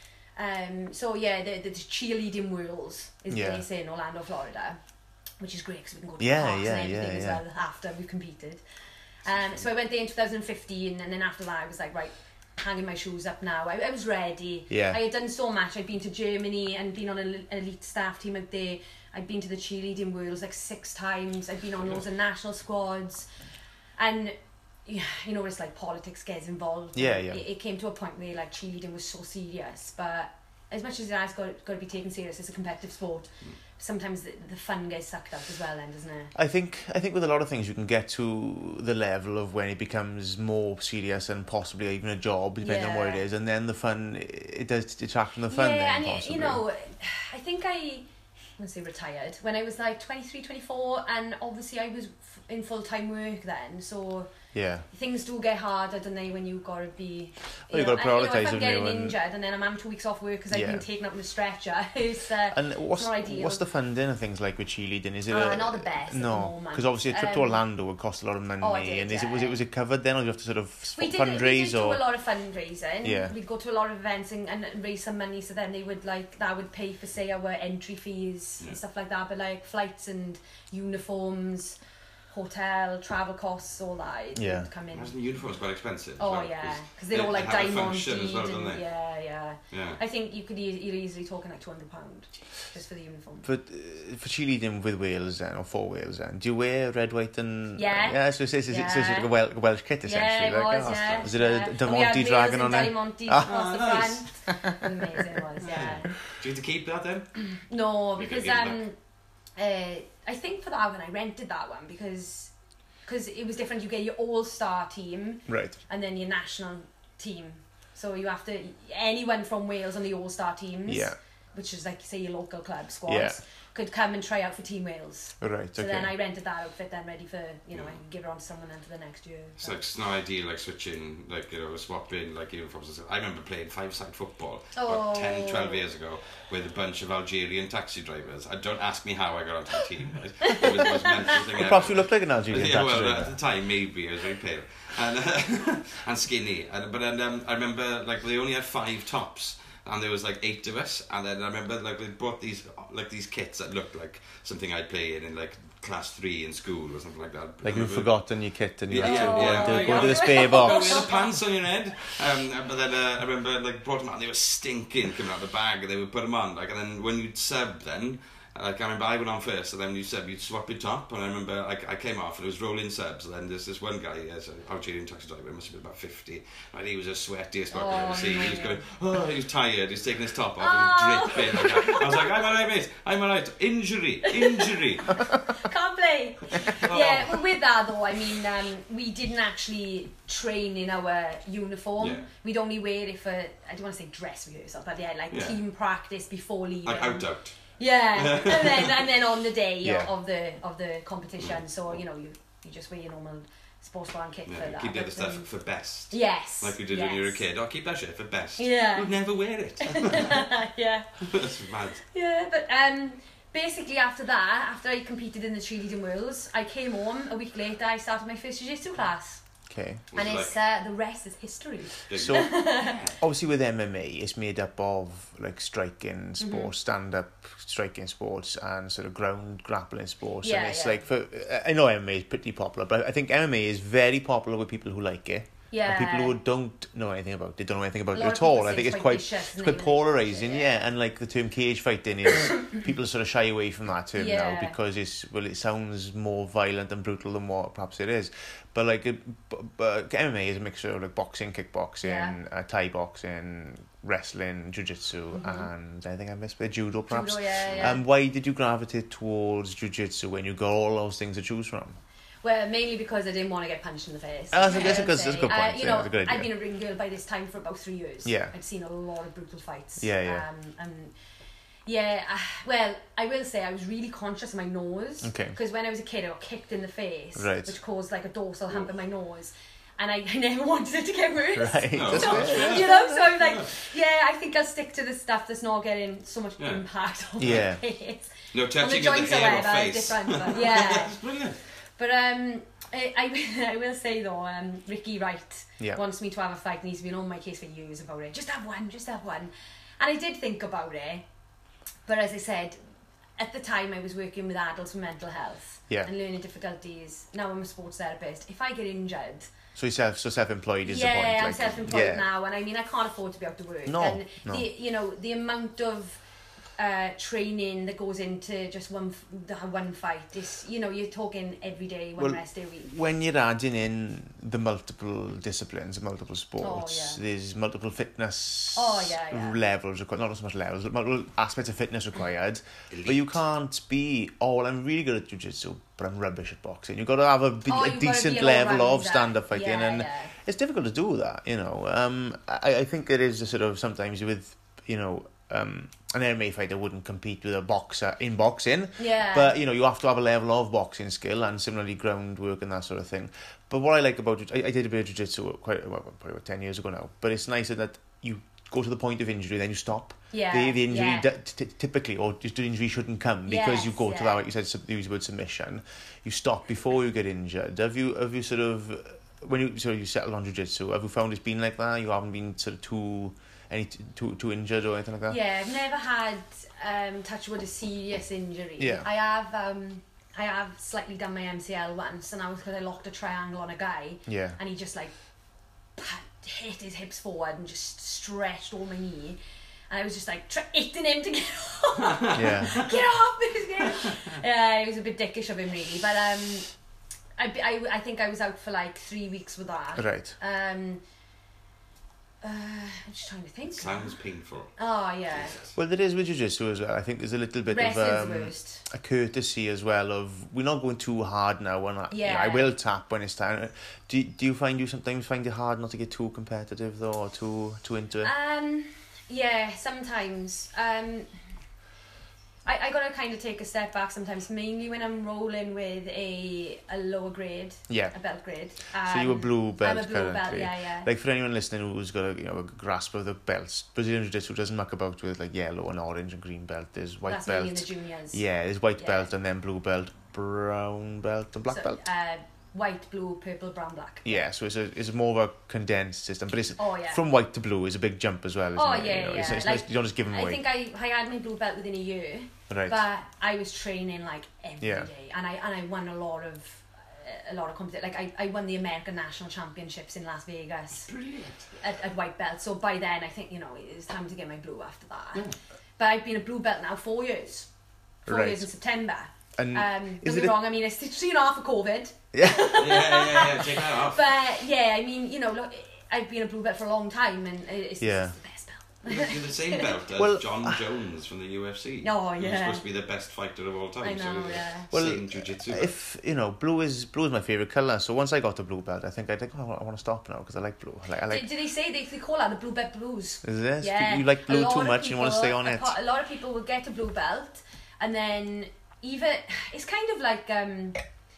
Um, so yeah, the, the, the cheerleading worlds is Yeah. based in Orlando, Florida. which is great because we can go to Yeah, the parks yeah, and everything yeah, as yeah. well after we've competed. Um, so I went there in 2015, and then after that, I was like, right, hanging my shoes up now. I, I was ready. Yeah. I had done so much. I'd been to Germany and been on an el- elite staff team out there. I'd been to the cheerleading worlds like six times. I'd been on loads of national squads, and yeah, you know, it's like politics gets involved. Yeah, and yeah. It, it came to a point where like cheerleading was so serious, but as much as it has got, got to be taken serious, it's a competitive sport. Sometimes the, the fun gets sucked out as well, then, doesn't it? I think I think with a lot of things you can get to the level of when it becomes more serious and possibly even a job depending on what it Yeah. is, and then the fun it does detract from the fun. yeah, then, and y- possibly. you know, I think I, I wouldn't say retired, when I was like 23, 24, and obviously I was f- in full time work then, so Yeah, things do get harder, don't they, when you've got to be. Well, you've know, gotta and, prioritise, You know, if I'm haven't you, getting and- injured and then I'm having two weeks off work because I've Yeah. been taken up on the stretcher, it's, uh, and what's not ideal. what's the funding of things like with cheerleading? Is it Uh, a, not the best at the No, moment. because obviously a trip to Um, Orlando would cost a lot of money, oh, it did, and is it was yeah. it was it covered then, or do you have to sort of s- we did, fundraise we did do or a lot of fundraising. Yeah. We'd go to a lot of events and, and raise some money so then they would like that would pay for say our entry fees Yeah. and stuff like that, but like flights and uniforms, hotel, travel costs, all that it Yeah. would come in. Imagine the uniform's quite expensive. as Oh well, yeah, 'cause because they're all like have a diamond function as well, deed don't and they? yeah, yeah. Yeah. I think you could e- you're easily talking like two hundred pound just for the uniform. But uh, for cheerleading with Wales then, or for Wales then, do you wear red, white and... Yeah. Yeah, so it's, it's, it's, it's like Yeah. a Wel- a Welsh kit, essentially. Yeah, it like, was, oh, yeah. Is it a yeah. And we had Damonte wheels dragon on and it? Diamante Ah. across the Ah, nice. front. Amazing it was, yeah. Do you have to keep that then? No, You because get um, uh, I think for that one I rented that one because because it was different. You get your all star team Right. and then your national team, so you have to anyone from Wales on the all star teams, Yeah. which is like say your local club squads, Yeah. could come and try out for Team Wales. Right, So okay. then I rented that outfit then ready for you know Yeah. I can give it on to someone then for the next year. It's like it's not ideal, like switching, like you know, swapping, like uniforms. and stuff. I remember playing five-side football about Oh. 10, 12 years ago with a bunch of Algerian taxi drivers. And don't ask me how I got onto the team. right? It was the most mental thing ever. Perhaps you look like an Algerian Yeah, taxi well, uh, driver. at the time, maybe I was very pale and, and skinny. And, but then um, I remember, like, they only had five tops, and there was like eight of us. And then I remember, like, they bought these like these kits that looked like something I'd play in in like class three in school or something like that. Like you've Remember- forgotten your kit and you uh, Yeah, have to yeah, go, yeah. into, go into the Yeah. spare Oh, box. we had the pants on your head. Um, but then uh, I remember like brought them out. and They were stinking coming out of the bag. and They would put them on like, and then when you'd sub, then like I remember I went on first, and then you sub, you'd swap your top. And I remember like I came off, and it was rolling subs. And then there's this one guy, uh, oh, yeah, so Algerian taxi driver, must have been about fifty. Right, he was the sweatiest fucker I've Oh, ever seen. He was no. going, oh, he was tired. He's taking his top off, he was Oh. dripping. I was like, I'm alright, mate. I'm alright. Injury, injury. Can't play. yeah, well, with that though, I mean, um, we didn't actually train in our uniform. Yeah. We'd only wear it for, I don't want to say dress rehearsal, but yeah, like Yeah. team practice before leaving. like out out. Yeah, and then and then on the day Yeah. of the of the competition, so you know you you just wear your normal sports bra and kit for Yeah, that. keep the other but, stuff um, for best. Yes. Like we did yes. when you were a kid. Oh, keep that shit for best. Yeah. We'd never wear it. yeah. That's mad. Yeah, but um, basically after that, after I competed in the cheerleading worlds, I came home a week later. I started my first jiu-jitsu class, Okay. Was and it it's like- uh, the rest is history. Big- So, obviously with MMA, it's made up of like Mm-hmm. striking sports, stand-up striking sports, and sort of ground grappling sports. and Yeah, it's yeah. like for I know MMA is pretty popular, but I think MMA is very popular with people who like it. Yeah. And people who don't know anything about it, don't know anything about it A lot at of people all. I say think it's it's quite quite, vicious, it's isn't quite it? polarizing, Yeah. yeah. And like the term cage fighting is people sort of shy away from that term now Yeah. because it's well, it sounds more violent and brutal than what perhaps it is. But like, it, b- but MMA is a mixture of like boxing, kickboxing, Yeah. uh, Thai boxing, wrestling, jujitsu, and I think I missed the judo perhaps. Mm-hmm. Judo, yeah, yeah. Um, why did you gravitate towards jujitsu when you got all those things to choose from? Well, mainly because I didn't want to get punched in the face. Ah, that's a- that's a I would good- that's a say. good point. Uh, Yeah, you know, that's a good I've idea. been a ring girl by this time for about three years. Yeah. I've seen a lot of brutal fights. Yeah, yeah. Um, and yeah, uh, well, I will say I was really conscious of my nose. Okay. Because when I was a kid, I got kicked in the face, Right. which caused like a dorsal hump in my nose, and I, I never wanted it to get worse. Right. No, That's it's- good. you know, so I'm like, yeah, I think I'll stick to the stuff that's not getting so much Yeah. impact on Yeah. my face. No On the touching of joints, the hair or however, is face. different. But yeah, That's brilliant. but um, I, I, I will say though, um, Ricky Wright Yeah. wants me to have a fight, and he's been on my case for years about it. Just have one, just have one. And I did think about it, but as I said, at the time I was working with adults with mental health Yeah. and learning difficulties. Now I'm a sports therapist. If I get injured, So he's self, so self-employed is yeah, the point. I'm like, self-employed yeah. now, and I mean I can't afford to be out to work. No, and no. The, you know the amount of uh, training that goes into just one f- the one fight is you know you're talking every day, one Well, rest day a week. When you're adding in the multiple disciplines, multiple sports, Oh, yeah. there's multiple fitness Oh, yeah, yeah. levels required. Not so much levels, but multiple aspects of fitness required. But you can't be, oh, well, I'm really good at jujitsu, but I'm rubbish at boxing. You've got to have a, big, Oh, a you've gotta decent be an level of all-rounder. stand-up fighting, Yeah, and yeah. it's difficult to do that. You know, um, I, I think it is a sort of sometimes with you know. Um, an MMA fighter wouldn't compete with a boxer in boxing, Yeah. but you know, you have to have a level of boxing skill and similarly groundwork and that sort of thing. But what I like about it, I, I did a bit of jiu-jitsu quite well, probably about 10 years ago now, but it's nicer that you go to the point of injury, then you stop. Yeah, The, the injury yeah. d- t- t- typically, or just the injury shouldn't come because you Yes, go to yeah. that, like you said, sub- use the word submission. You stop before you get injured. Have you, have you sort of, when you so you settled on jiu-jitsu, have you found it's been like that? You haven't been sort of too, any t- too, too injured or anything like that? Yeah, I've never had um, touch wood a serious injury. Yeah. I have um, I have slightly done my MCL once, and I was because I locked a triangle on a guy, Yeah. and he just like pat- hit his hips forward and just stretched all my knee, and I was just like tr- hitting him to get off, yeah. get off. please, get off. yeah, it was a bit dickish of him really, but um, I, I I think I was out for like three weeks with that. Right. Um, uh, I'm just trying to think. Sounds painful. Oh yeah. Well, there is with jiu-jitsu as well. I think there's a little bit Wrestling's of um, worst. a courtesy as well of we're not going too hard now. When I, yeah. Yeah. I will tap when it's time. Do Do you find you sometimes find it hard not to get too competitive though, or too too into it? Um, yeah, sometimes. Um, I, I gotta kind of take a step back sometimes, mainly when I'm rolling with a a lower grade, yeah. a belt grade. So you were Um, blue belt I'm a blue currently. belt, yeah, yeah. Like for anyone listening who's got a you know a grasp of the belts, Brazilian Jiu-Jitsu doesn't muck about with like yellow and orange and green belt. There's white That's mainly in the belt. juniors. Yeah, there's white Yeah. belt and then blue belt, brown belt and black So, belt. Uh, white, blue, purple, brown, black. Yeah, so it's a it's more of a condensed system, but it's Oh, yeah. from white to blue is a big jump as well. Isn't Oh, it? yeah, you know, It's, yeah. it's Like, nice, you don't just give them I away, think I, I had my blue belt within a year, right? but I was training like every day, Yeah. and I and I won a lot of a lot of competition. Like I, I won the American National Championships in Las Vegas. Brilliant. at, at white belt. So by then, I think you know it was time to get my blue after that. But I've been a blue belt now four years. Four Mm. Right. years in September. and Um, is don't it be a- wrong. I mean, it's three and a half for COVID. yeah, yeah, yeah. Take that off. But yeah, I mean, you know, look, I've been a blue belt for a long time, and it's, Yeah. it's the best belt. You're the same belt as Well, uh, John Jones from the UFC. Oh, Who's yeah. supposed to be the best fighter of all time. I know, so the yeah. Well, same jiu-jitsu. if you know blue is blue is my favorite color. So once I got the blue belt, I think I think oh, I want to stop now because I like blue. Like I like Did, did they say they, they call that the blue belt blues? is this Yeah, you like a blue lot too of much and you want to people- stay on a it. po- A lot of people will get a blue belt, and then even it's kind of like um,